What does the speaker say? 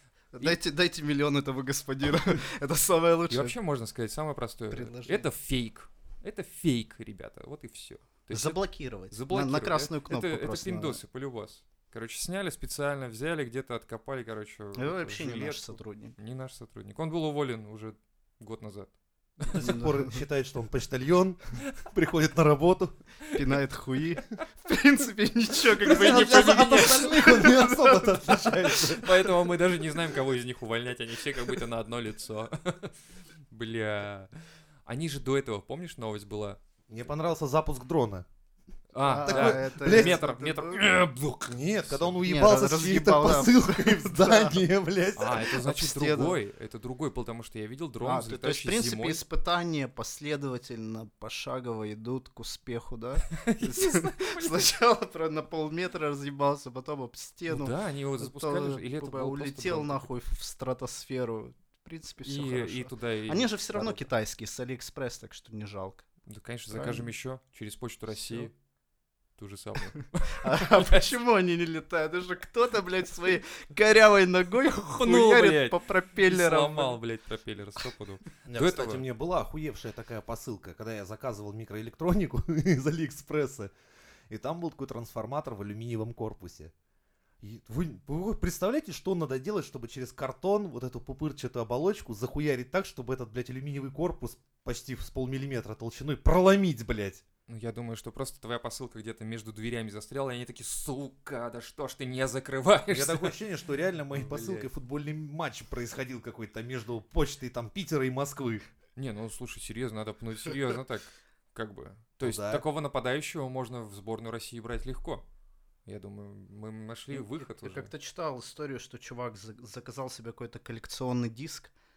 И- Дайте, дайте миллион этого господина. Это самое И лучшее. вообще можно сказать самое простое. предложение. Это фейк. Это фейк, ребята. Вот и все. Заблокировать. На- Заблокировали. На, красную Это- кнопку Это, это просто. пиндосы, полюбас. Короче, сняли специально, взяли, где-то откопали, короче. надо. Это вообще не наш жилетку. сотрудник. Не наш сотрудник. Он был уволен уже год назад. До сих пор считает, что он почтальон. Приходит на работу. Пинает хуи. В принципе, ничего как бы и не А От поменяешь. остальных он не особо-то отличается. Поэтому мы даже не знаем, кого из них увольнять. Они все как будто на одно лицо. Бля. Они же до этого, помнишь, новость была? Мне понравился запуск дрона. А, А, да. это- блядь, Метр, метр. Бук. Нет, когда он Ну, Нет, уебался с разъебал, чьей-то да. посылкой в здание, блядь. А, это значит стену. другой. Это другой, потому что я видел дрон, А, ты- то есть, в взлетающий принципе, зимой. испытания последовательно, пошагово идут к успеху, да? Не знаю, Сначала про- на полметра разъебался, потом об Ну стену. Да, они его потом, запускали. же, Или это б- было просто улетел дрон? нахуй в стратосферу. В принципе, все хорошо. И, и туда и... Они же все равно китайцы. китайские, с Алиэкспресс, так что не жалко. Да, конечно, Правильно. закажем еще через почту России. Ту же самую. А а почему они не летают? Это же кто-то, блядь, своей корявой ногой Ну, блядь, хуярит по И пропеллерам. Сломал, блядь, пропеллер стопуду. У меня, До кстати, этого- мне была охуевшая такая посылка, когда я заказывал микроэлектронику из Алиэкспресса, и там был такой трансформатор в алюминиевом корпусе. И вы, вы представляете, что надо делать, чтобы через картон вот эту пупырчатую оболочку захуярить так, чтобы этот, блядь, алюминиевый корпус почти с полмиллиметра толщиной проломить, блядь. Ну, я думаю, что просто твоя посылка где-то между дверями застряла, и они такие, сука, да что ж ты не У закрываешь? меня такое ощущение, что реально моей Блядь. посылкой футбольный матч происходил какой-то между почтой там Питера и Москвы. Не, ну, слушай, серьезно, надо пнуть серьезно так, как бы. То есть да. такого нападающего можно в сборную России брать легко. Я думаю, мы нашли выход Ну, Я уже. как-то читал историю, что чувак за- заказал себе какой-то коллекционный диск